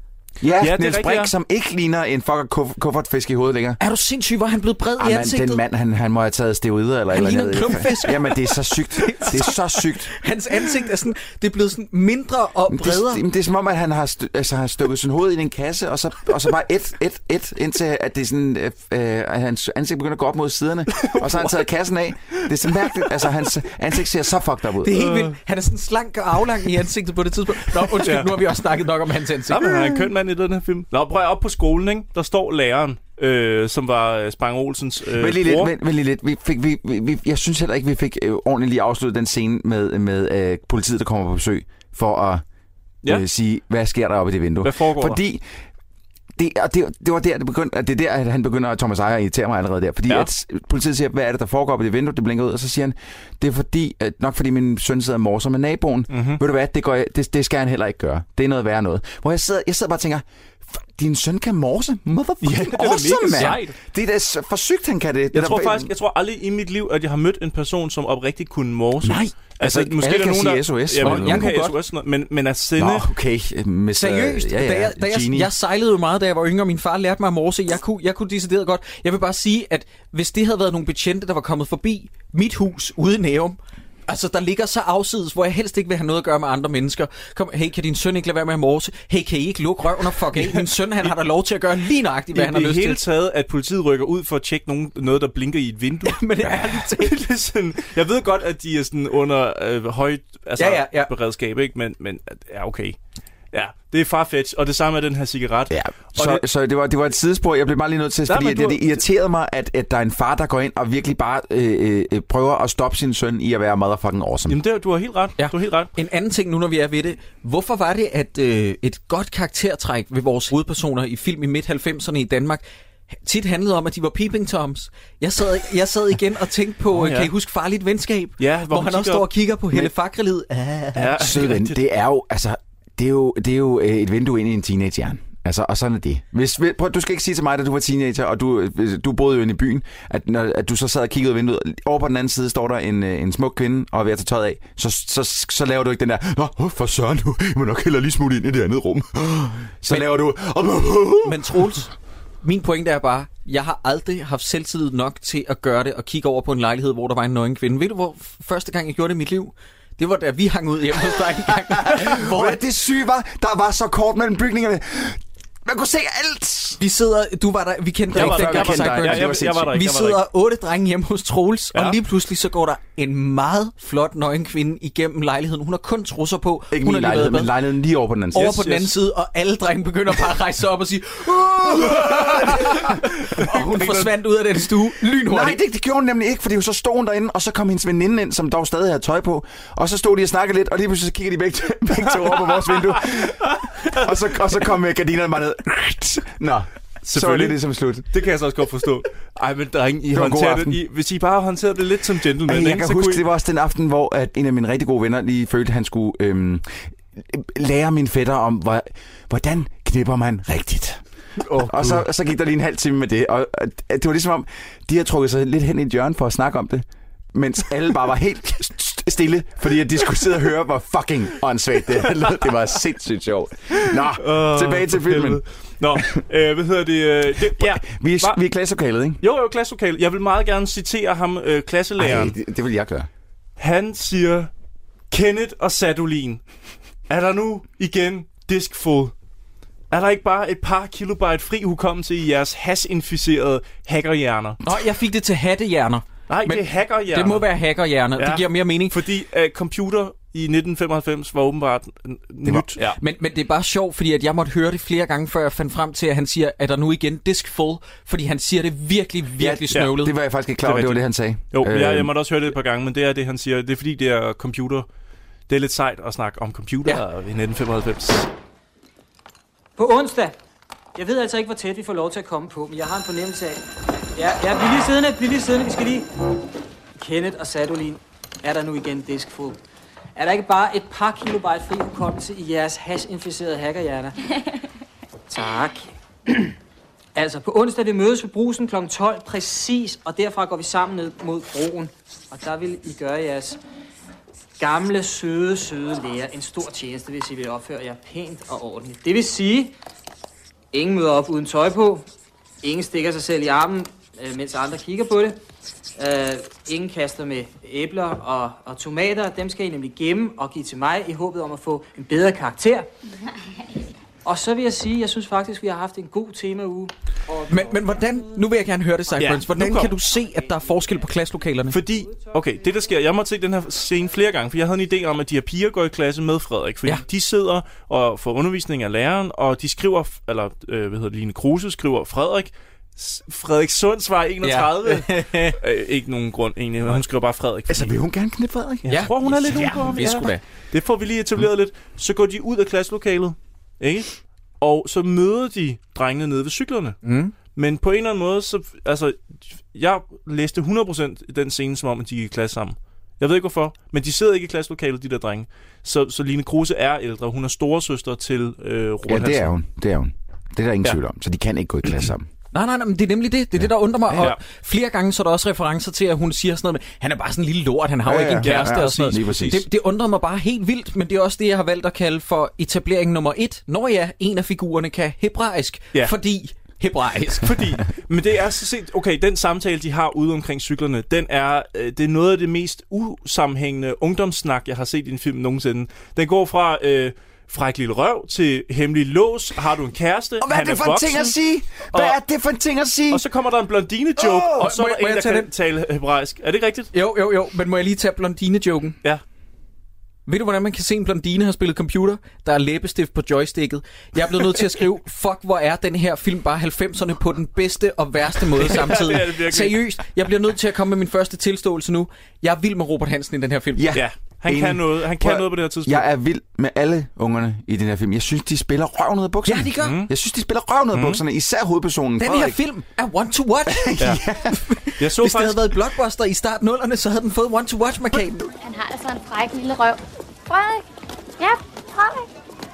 Ja, det ja er Niels rigtigt, Brink, ja. som ikke ligner en fucking kuff- kuffertfisk i hovedet længere. Er du sindssyg, hvor er han blev bred i Ej, man, ansigtet? den Ah, mand, han, han må have taget steroider eller Han et ligner eller andet. en klumpfisk. Jamen, det er så sygt. Det er så sygt. Hans ansigt er sådan, det er blevet sådan mindre og Men Det, bredere. det, det er som om, at han har, st- altså, har stukket sin hoved ind i en kasse, og så, og så bare et, et, et, indtil at, det er sådan, øh, øh, at hans ansigt begynder at gå op mod siderne, og så har han taget kassen af. Det er så mærkeligt. Altså, hans ansigt ser så fucked up ud. Det er helt vildt. Han er sådan slank og aflang i ansigtet på det tidspunkt. Nå, undskyld, ja. Ja. nu har vi også snakket nok om hans ansigt. Nå, men han er en køn mand i den her film. Nå, prøv at op på skolen, ikke? Der står læreren, øh, som var øh, Spang Olsens øh, Men lige lidt, bror. men, men lige lidt. Vi fik, vi, vi, vi, jeg synes heller ikke, vi fik øh, ordentligt lige afsluttet den scene med, med øh, politiet, der kommer på besøg, for at Ja. ja. øh, sige, hvad sker der oppe i det vindue. Hvad foregår der? Fordi det, og det, det var der, det begyndte, at det er der, at han begynder, at Thomas Ejer irriterer mig allerede der. Fordi Ja. ja. at politiet siger, hvad er det, der foregår på det vindue? Det blinker ud, og så siger han, det er fordi, at nok fordi min søn sidder og morser med naboen. Mhm. Mm-hmm. Ved du hvad, det, går, jeg- det, det, skal han heller ikke gøre. Det er noget værre noget. Hvor jeg sidder, jeg sidder bare og tænker, "Fuck, din søn kan morse? Motherfucking Ja, ja, det er da mega awesome, mand! sejt. Det er da s- for sygt, han kan det. det Jeg er tror da, faktisk, jeg tror aldrig i mit liv, at jeg har mødt en person, som oprigtigt kunne morse. Nej. Altså, Altså, altså måske alle er der kan nogen, der... sige SOS, Ja, for men, helvede. jeg kan Jeg kunne SOS, og sådan noget, men, men at sende... Nå, okay. Mr. Seriøst? Ja, ja, da jeg, da jeg, Genie. jeg sejlede jo meget, da jeg var yngre, og min far lærte mig at morse. Jeg kunne, jeg kunne decideret godt. Jeg vil bare sige, at hvis det havde været nogle betjente, der var kommet forbi mit hus ude i Nærum, Altså, der ligger så afsides, hvor jeg helst ikke vil have noget at gøre med andre mennesker. Kom, hey, kan din søn ikke lade være med at morse? Hey, kan I ikke lukke røven og fuck af? Min søn, han har da lov til at gøre lige nøjagtigt, hvad I han har det lyst hele til. taget, at politiet rykker ud for at tjekke nogen, noget, der blinker i et vindue. Men ærligt talt, Det er sådan, jeg ved godt, at de er sådan under øh, højt altså, Ja, ja, ja. beredskab, ikke? Men, men ja, okay. Ja, det er farfetch, og det samme er den her cigaret. Ja, Og så, det, så det, var, det var et sidespor. Jeg blev bare lige nødt til, Nej, fordi men at du- det, det irriterede mig, at, at der er en far, der går ind og virkelig bare øh, øh, prøver at stoppe sin søn i at være motherfucking awesome. Mm. Jamen, det, du har helt ret. Ja. Ja. Du har helt ret. En anden ting nu, når vi er ved det. Hvorfor var det, at øh, et godt karaktertræk ved vores hovedpersoner i film i midt-90'erne i Danmark tit handlede om, at de var peeping toms. Jeg sad, jeg sad igen og tænkte på, oh, ja. ja. kan I huske Farligt Venskab? Ja, hvor, hvor hvor hun han også kigger står op. og kigger på Helle Fakrelid. Ah. Ja, Sød ven, rigtigt. det er jo, altså, det er jo, det er jo øh, et vindue ind i en teenagehjerne. Altså, og sådan er det. Hvis, ved- prøv, du skal ikke sige til mig, da du var teenager, og du, øh, du boede jo inde i byen, at, når, at du så sad og kiggede ud af vinduet. Over på den anden side står der en, øh, en smuk kvinde, og er ved at tage tøjet af. Så, så, så, laver du ikke den der, Nå, åh, for søren, nu må nok hellere lige smutte ind i det andet rum. Så Men, laver du... Men Troels, min pointe er bare, jeg har aldrig haft selvtillid nok til at gøre det og kigge over på en lejlighed, hvor der var en nøgen kvinde. Ved du, hvor f- første gang jeg gjorde det i mit liv? Det var da vi hang ud hjemme hos dig en gang. Hvor hvor er det syge var, der var så kort mellem bygningerne. Man kunne se alt. vi sidder, du var der, vi kendte dig Jeg var ikke der, jeg dengang, var Cyberpunk. der, jeg, jeg, jeg, jeg var der ikke. Vi jeg var der sidder otte drenge hjemme hos Troels, ja. Ja. og lige pludselig så går der en meget flot nøgen kvinde igennem lejligheden. Hun har kun trusser på. Ikke hun min har lige lejlighed, været i men bad. lejligheden lige over på den anden side. Over Yes, på den yes. anden side, og alle drenge begynder bare at rejse sig op og sige "Uh!" Og hun forsvandt ud af den stue lynhurtigt. Nej, det, det gjorde hun nemlig ikke, fordi så stod hun derinde, og så kom hendes veninde ind, som dog stadig havde tøj på. Og så stod de og snakkede lidt, og lige pludselig så kigger de begge, begge to over på vores vindue. Og så, og så kom øh, gardinerne bare ned. Nå, så var det Selvfølgelig. ligesom slut. Det kan jeg så også godt forstå. Ej, men drenge, I var en god håndterer aften. det. I, hvis I bare håndterede det lidt som gentleman, Men ikke, jeg kan så huske, kunne I- det var også den aften, hvor at en af mine rigtig gode venner lige følte, at han skulle øhm, lære min fætter om, hvor, hvordan knipper man rigtigt. Oh, og så, så gik der lige en halv time med det, og og det var ligesom om, de har trukket sig lidt hen i et hjørne for at snakke om det, mens alle bare var helt st- st- stille, fordi at de skulle sidde og høre, hvor fucking åndssvagt det her lød. Det var sindssygt sjovt. Nå, Åh, uh, tilbage til for filmen. helvede. Nå, øh, hvad hedder det? Øh, det ja. Vi Hva- er, vi er i klasselokalet, ikke? Jo, jo, klasselokalet. Jeg vil meget gerne citere ham, øh, Ej, klasselæreren. det, det vil jeg gøre. Han siger, Kenneth og Sadolin, er der nu igen diskfod? Er der ikke bare et par kilobyte fri hukommelse i jeres hasinficerede hackerhjerner? Nå, jeg fik det til hattehjerner. Nej, Men Men det er hackerhjerner. Det må være hackerhjerner. Ja. Ja. Det giver mere mening. Fordi uh, computer i 1995 var åbenbart n- nyt. var- ja. Men, men det er bare sjovt, fordi at jeg måtte høre det flere gange, før jeg fandt frem til, at han siger, at der nu igen disk full, fordi han siger det virkelig, virkelig ja, snøvlet. Det var jeg faktisk ikke klar Det er over, det var rigtigt. det, han sagde. Jo, øh, jeg, jeg Øhm, måtte også høre det et par gange, men det er det, han siger. Det er fordi, det er computer. Det er lidt sejt at snakke om computer Ja. ja. i 1995. På onsdag. Jeg ved altså ikke, hvor tæt vi får lov til at komme på, men jeg har en fornemmelse af... Ja, ja, bliv lige siddende, bliv lige siddende. Vi skal lige... Kenneth og Sadolin, er der nu igen diskfod? Er der ikke bare et par kilobyte fri hukommelse i jeres hash-inficerede hackerhjerner? tak. altså, på onsdag vi mødes ved brusen kl. 12 præcis, og derfra går vi sammen ned mod broen. Og der vil I gøre jeres Gamle, søde, søde lærer. En stor tjeneste, hvis I vil opføre jer pænt og ordentligt. Det vil sige, ingen møder op uden tøj på. Ingen stikker sig selv i armen, øh, mens andre kigger på det. Øh, ingen kaster med æbler og, og tomater. Dem skal I nemlig gemme og give til mig i håbet om at få en bedre karakter. Og så vil jeg sige, jeg synes faktisk, vi har haft en god temauge. Og Men, men hvordan, nu vil jeg gerne høre det, Cyburns, Ja, ja, hvordan nu kom- kan du se, at der er forskel på klasselokalerne? Fordi, okay, det der sker, jeg måtte se den her scene flere gange, for jeg havde en idé om, at de her piger går i klasse med Frederik, fordi Ja. ja. de sidder og får undervisning af læreren, og de skriver, f- eller øh, hvad hedder det, Line Kruse skriver, Frederik, S- Frederik Sundsvar 31. Ja. øh, ikke nogen grund egentlig, men hun skriver bare Frederik. Altså, vil hun gerne knippe Frederik? jeg tror, hun er lidt ja, udenom, det ja. skulle da. Det får vi lige etableret lidt. Så går de ud af klasselokalet, ikke? Og så møder de drengene nede ved cyklerne. Mm. Men på en eller anden måde, så... Altså, jeg læste 100% den scene, som om, at de gik i klasse sammen. Jeg ved ikke hvorfor, men de sidder ikke i klasselokalet, de der drenge. Så, så Line Kruse er ældre. Hun er storesøster til øh, Roland Ja, det Hansen. er hun. Det er hun. Det er der ingen Ja. ja. tvivl om, så de kan ikke gå i klasse sammen. Nej, nej, nej, men det er nemlig det. Det er det, der undrer mig. Og Ja. flere gange så er der også referencer til, at hun siger sådan noget med, han er bare sådan en lille lort, han har jo Ja, ikke en ja, ja, kæreste ja, og sådan lige noget. præcis. Det, det undrer mig bare helt vildt, men det er også det, jeg har valgt at kalde for etablering nummer et. Når ja, en af figurerne kan hebraisk, Ja. fordi hebraisk. Fordi, men det er så set, okay, den samtale, de har ude omkring cyklerne, den er, øh, det er noget af det mest usammenhængende ungdomssnak, jeg har set i en film nogensinde. Den går fra, øh, fræk lille røv til hemmelig lås, har du en kæreste, Og hvad er han det for en ting at sige? Hvad Og- er det for en ting at sige? Og så kommer der en blondine-joke, Åh! og så Må er jeg- må der jeg en, der tage kan den? tale øh, hebraisk. Er det ikke rigtigt? Jo, jo, jo, men må jeg lige tage blondine-joken? Ja. Ved du, hvordan man kan se en blondine har spillet computer? Der er læbestift på joysticket. Jeg er blevet nødt til at skrive, fuck, hvor er den her film bare 90'erne på den bedste og værste måde samtidig. det er det virkelig. Seriøst, jeg bliver nødt til at komme med min første tilståelse nu. Jeg er vild med Robert Hansen i den her film. Ja. Ja, han Enig. kan noget, han kan Prøv- noget på det her tidspunkt. Jeg er vild med alle ungerne i den her film. Jeg synes, de spiller røven ud af bukserne. Ja, de gør. Jeg synes, de spiller røven Mhm. ud af bukserne. Især hovedpersonen Den her Frederik. film er one to watch. Ja. Jeg så Hvis det faktisk... havde været blockbuster i start 0'erne, så havde den fået one to watch markaden. Han har altså en fræk lille røv. Frederik? Ja, Frederik.